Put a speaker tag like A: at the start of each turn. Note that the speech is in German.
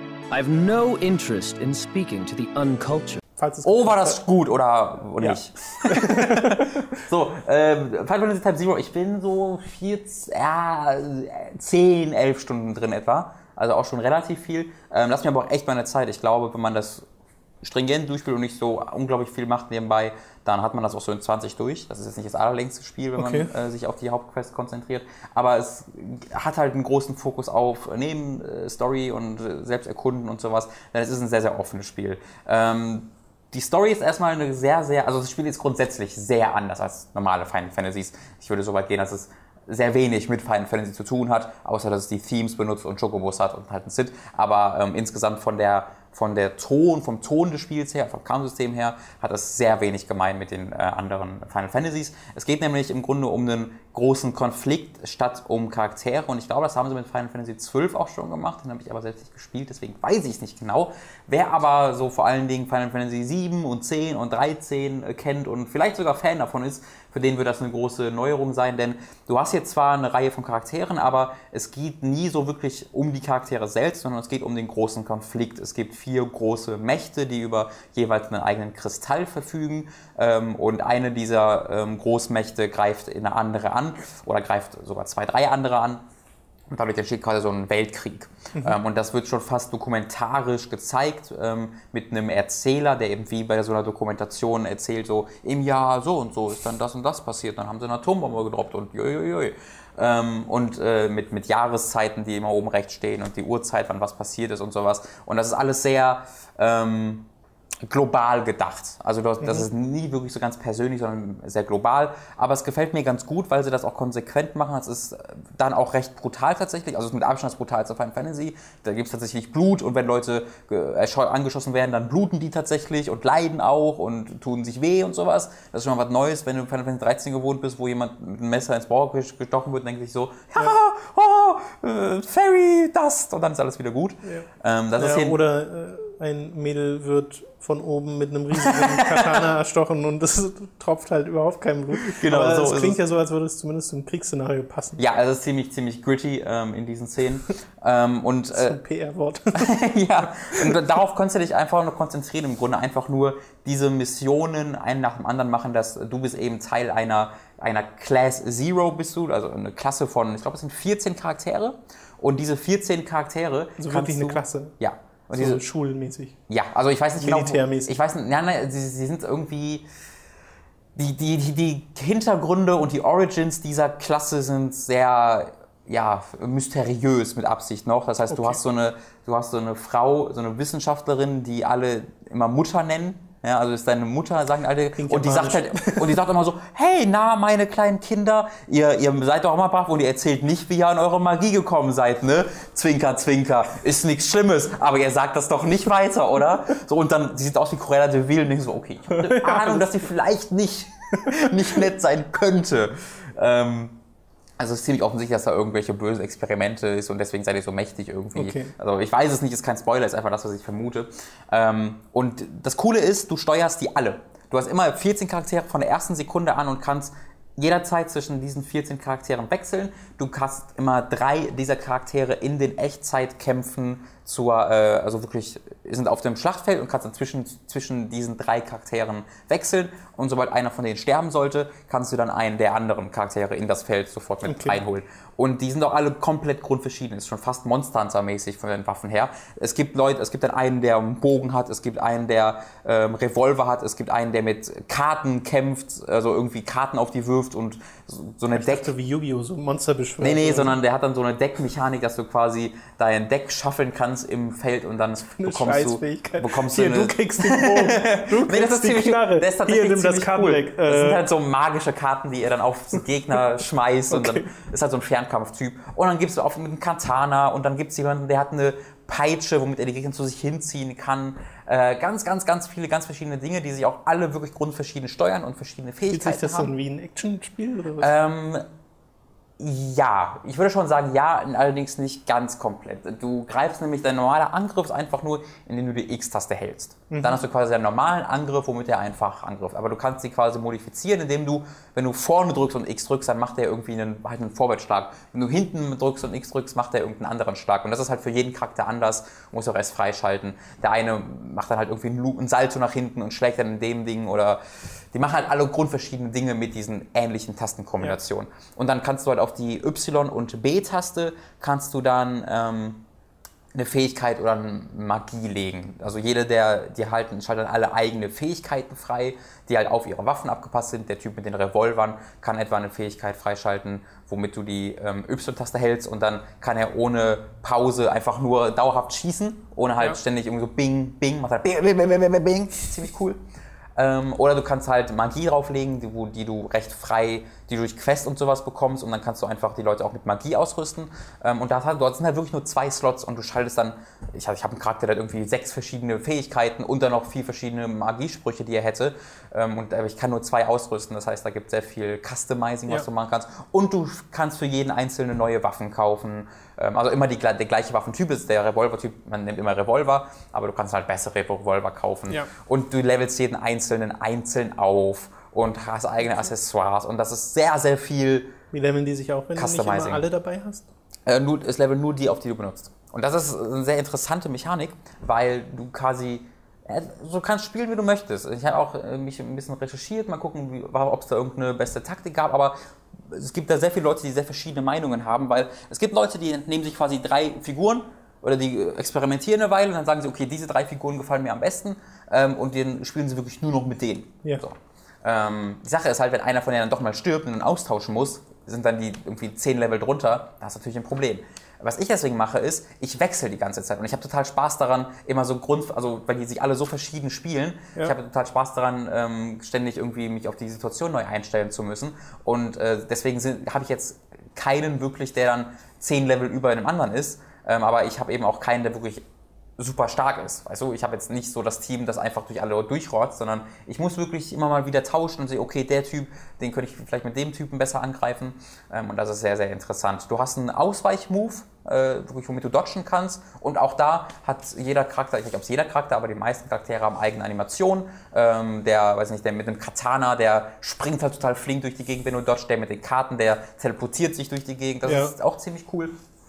A: I have no interest in speaking to the uncultured.
B: Oh, war das gut oder
C: Ja.
B: nicht? so, ähm, Final Fantasy Type Zero, ich bin so 14, ja, 10, 11 Stunden drin etwa. Also auch schon relativ viel. Ähm, lass mir aber auch echt meine Zeit. Ich glaube, wenn man das stringent durchspielt und nicht so unglaublich viel macht nebenbei, dann hat man das auch so in 20 durch. Das ist jetzt nicht das allerlängste Spiel, wenn
C: Okay.
B: man äh, sich auf die Hauptquest konzentriert. Aber es hat halt einen großen Fokus auf Nebenstory und äh, selbst erkunden und sowas. Denn es ist ein sehr, sehr offenes Spiel. Ähm, die Story ist erstmal eine sehr, sehr, also das Spiel ist grundsätzlich sehr anders als normale Final Fantasies. Ich würde so weit gehen, dass es sehr wenig mit Final Fantasy zu tun hat, außer dass es die Themes benutzt und Chocobos hat und halt ein Sid. Aber ähm, insgesamt von der, von der Ton, vom Ton des Spiels her, vom Kampfsystem her, hat es sehr wenig gemein mit den äh, anderen Final Fantasies. Es geht nämlich im Grunde um einen großen Konflikt statt um Charaktere und ich glaube, das haben sie mit Final Fantasy XII auch schon gemacht, den habe ich aber selbst nicht gespielt, deswegen weiß ich es nicht genau. Wer aber so vor allen Dingen Final Fantasy 7 und 10 und 13 äh, kennt und vielleicht sogar Fan davon ist, für den wird das eine große Neuerung sein, denn du hast jetzt zwar eine Reihe von Charakteren, aber es geht nie so wirklich um die Charaktere selbst, sondern es geht um den großen Konflikt. Es gibt vier große Mächte, die über jeweils einen eigenen Kristall verfügen ähm, und eine dieser ähm, Großmächte greift eine andere an oder greift sogar zwei, drei andere an. Und dadurch entsteht quasi so ein Weltkrieg. Ähm, und das wird schon fast dokumentarisch gezeigt ähm, mit einem Erzähler, der eben wie bei so einer Dokumentation erzählt, so im Jahr so und so ist dann das und das passiert. Dann haben sie eine Atombombe gedroppt und joi, ähm, und äh, mit, mit Jahreszeiten, die immer oben rechts stehen und die Uhrzeit, wann was passiert ist und sowas. Und das ist alles sehr ähm, global gedacht. Also das, das ist nie wirklich so ganz persönlich, sondern sehr global. Aber es gefällt mir ganz gut, weil sie das auch konsequent machen. Es ist dann auch recht brutal tatsächlich. Also es ist mit Abstand das brutalste Final Fantasy. Da gibt es tatsächlich Blut und wenn Leute angeschossen werden, dann bluten die tatsächlich und leiden auch und tun sich weh und sowas. Das ist schon mal was Neues, wenn du Final Fantasy 13 gewohnt bist, wo jemand mit einem Messer ins Bauch ges- gestochen wird, denkt sich so, ja, oh, äh, Fairy Dust und dann ist alles wieder gut. Ähm, das ist
C: Ja,
B: hier
C: oder äh, ein Mädel wird von oben mit einem riesigen Katana erstochen und es tropft halt überhaupt kein Blut.
B: Genau,
C: Aber
B: so
C: es klingt
B: es.
C: ja so, als würde es zumindest zum Kriegsszenario passen.
B: Ja, also es ist ziemlich, ziemlich gritty ähm, in diesen Szenen. ähm, und
C: Das ist
B: äh,
C: ein PR-Wort.
B: ja, und darauf kannst du dich einfach nur konzentrieren. Im Grunde einfach nur diese Missionen einen nach dem anderen machen, dass du bist eben Teil einer, einer Class Zero bist du, also eine Klasse von, ich glaube, es sind 14 Charaktere. Und diese 14 Charaktere.
C: Also
B: kannst
C: wirklich eine
B: du,
C: Klasse.
B: Ja. Und
C: So
B: diese,
C: schulmäßig.
B: ja, also ich weiß nicht genau.
C: Militärmäßig.
B: Ich weiß nicht, nein, nein, sie, sie sind irgendwie. Die, die, die, die Hintergründe und die Origins dieser Klasse sind sehr ja, mysteriös mit Absicht noch. Das heißt, du
C: Okay.
B: hast so eine, du hast so eine Frau, so eine Wissenschaftlerin, die alle immer Mutter nennen. Ja, also ist deine Mutter, sagen alle.
C: Klingt
B: Und die sagt halt, und die sagt immer so, hey, na, meine kleinen Kinder, ihr, ihr seid doch immer brav und ihr erzählt nicht, wie ihr an eure Magie gekommen seid, ne? Zwinker, zwinker. Ist nichts Schlimmes, aber ihr sagt das doch nicht weiter, oder? So, und dann, sie sieht aus wie Cruella de Vil und denkt so, okay, ich habe eine Ahnung, dass sie vielleicht nicht, nicht nett sein könnte. Ähm, also es ist ziemlich offensichtlich, dass da irgendwelche bösen Experimente ist und deswegen seid ihr so mächtig irgendwie.
C: Okay.
B: Also ich weiß es nicht, ist kein Spoiler, ist einfach das, was ich vermute. Ähm, und das Coole ist, du steuerst die alle. Du hast immer 14 Charaktere von der ersten Sekunde an und kannst jederzeit zwischen diesen 14 Charakteren wechseln. Du hast immer drei dieser Charaktere in den Echtzeitkämpfen zur, äh, also wirklich sind auf dem Schlachtfeld und kannst dann zwischen, zwischen diesen drei Charakteren wechseln. Und sobald einer von denen sterben sollte, kannst du dann einen der anderen Charaktere in das Feld sofort mit
C: Okay.
B: reinholen. Und die sind auch alle komplett grundverschieden. Ist schon fast Monster Hunter mäßig von den Waffen her. Es gibt Leute, es gibt dann einen, der einen Bogen hat, es gibt einen, der ähm, Revolver hat, es gibt einen, der mit Karten kämpft, also irgendwie Karten auf die wirft und so, so eine Deck.
C: So wie Yu-Gi-Oh! so Monster beschwört.
B: Nee, nee, sondern der hat dann so eine Deckmechanik, dass du quasi dein Deck schaffeln kannst im Feld und dann bekommst du, bekommst
C: Hier,
B: du
C: du
B: eine,
C: kriegst den Bogen. Du kriegst
B: Nee, das ist
C: die
B: ziemlich,
C: Knarre.
B: der ist tatsächlich
C: Hier, nimm das Kartendeck.
B: cool. Das sind
C: Äh,
B: halt so magische Karten, die er dann auf den Gegner schmeißt und
C: Okay.
B: dann ist halt so ein Fernkampftyp. Und dann gibt's auch mit einem Katana und dann gibt's jemanden, der hat eine Peitsche, womit er die Gegner zu sich hinziehen kann. Äh, ganz, ganz, ganz viele, ganz verschiedene Dinge, die sich auch alle wirklich grundverschieden steuern und verschiedene
C: Fühlt sich
B: Fähigkeiten
C: das
B: haben.
C: dann wie ein Actionspiel oder was?
B: Ähm, ja, ich würde schon sagen, ja, allerdings nicht ganz komplett. Du greifst nämlich, dein normaler Angriff einfach nur, indem du die X-Taste hältst. Dann hast du quasi einen normalen Angriff, womit er einfach angreift. Aber du kannst sie quasi modifizieren, indem du, wenn du vorne drückst und X drückst, dann macht er irgendwie einen, halt einen Vorwärtsschlag. Wenn du hinten drückst und X drückst, macht er irgendeinen anderen Schlag. Und das ist halt für jeden Charakter anders, muss auch erst freischalten. Der eine macht dann halt irgendwie einen, Lu- einen Salto nach hinten und schlägt dann in dem Ding oder die machen halt alle grundverschiedene Dinge mit diesen ähnlichen Tastenkombinationen. Und dann kannst du halt auf die Y- und B-Taste kannst du dann ähm, eine Fähigkeit oder eine Magie legen. Also jede der, die halten, schalten alle eigene Fähigkeiten frei, die halt auf ihre Waffen abgepasst sind. Der Typ mit den Revolvern kann etwa eine Fähigkeit freischalten, womit du die ähm, Y-Taste hältst und dann kann er ohne Pause einfach nur dauerhaft schießen, ohne halt
C: Ja.
B: ständig irgendwie so Bing, Bing, macht halt Bing, Bing, Bing, Bing, Bing, Bing. Ziemlich cool. Ähm, oder du kannst halt Magie drauflegen, die, wo, die du recht frei, die du durch Quest und sowas bekommst und dann kannst du einfach die Leute auch mit Magie ausrüsten. Ähm, und da hat- dort sind halt wirklich nur zwei Slots und du schaltest dann, ich, ich habe einen Charakter, der hat irgendwie sechs verschiedene Fähigkeiten und dann noch vier verschiedene Magiesprüche, die er hätte. Ähm, und ich kann nur zwei ausrüsten, das heißt, da gibt es sehr viel Customizing, was
C: Ja.
B: du machen kannst. Und du kannst für jeden einzelne neue Waffen kaufen. Ähm, also immer die, der gleiche Waffentyp ist der Revolvertyp, man nimmt immer Revolver, aber du kannst halt bessere Revolver kaufen.
C: Ja.
B: Und du levelst jeden einzelnen einzeln auf und hast eigene Accessoires. Und das ist sehr, sehr viel.
C: Wie leveln die sich auch, wenn du nicht
B: Customizing.
C: immer alle dabei hast?
B: Äh, nur, es level nur die, auf die du benutzt. Und das ist eine sehr interessante Mechanik, weil du quasi äh, so kannst spielen, wie du möchtest. Ich habe auch äh, mich ein bisschen recherchiert, mal gucken, ob es da irgendeine beste Taktik gab, aber es gibt da sehr viele Leute, die sehr verschiedene Meinungen haben, weil es gibt Leute, die nehmen sich quasi drei Figuren oder die äh, experimentieren eine Weile und dann sagen sie, okay, diese drei Figuren gefallen mir am besten ähm, und dann spielen sie wirklich nur noch mit denen.
C: Ja.
B: So. Ähm, die Sache ist halt, wenn einer von denen dann doch mal stirbt und dann austauschen muss, sind dann die irgendwie 10 Level drunter, da ist natürlich ein Problem. Was ich deswegen mache, ist, ich wechsle die ganze Zeit und ich habe total Spaß daran, immer so Grund, also weil die sich alle so verschieden spielen,
C: Ja.
B: ich habe total Spaß daran, ähm, ständig irgendwie mich auf die Situation neu einstellen zu müssen und äh, deswegen habe ich jetzt keinen wirklich, der dann 10 Level über einem anderen ist, ähm, aber ich habe eben auch keinen, der wirklich super stark ist. Weißt du, ich habe jetzt nicht so das Team, das einfach durch alle durchrotzt, sondern ich muss wirklich immer mal wieder tauschen und sehe, okay, der Typ, den könnte ich vielleicht mit dem Typen besser angreifen. Ähm, und das ist sehr, sehr interessant. Du hast einen Ausweichmove, äh, womit du dodgen kannst. Und auch da hat jeder Charakter, ich weiß nicht, ob es jeder Charakter, aber die meisten Charaktere haben eigene Animationen. Ähm, der, weiß nicht, der mit einem Katana, der springt halt total flink durch die Gegend, wenn du dodgst. Der mit den Karten, der teleportiert sich durch die Gegend. Das
C: Ja.
B: ist auch ziemlich cool.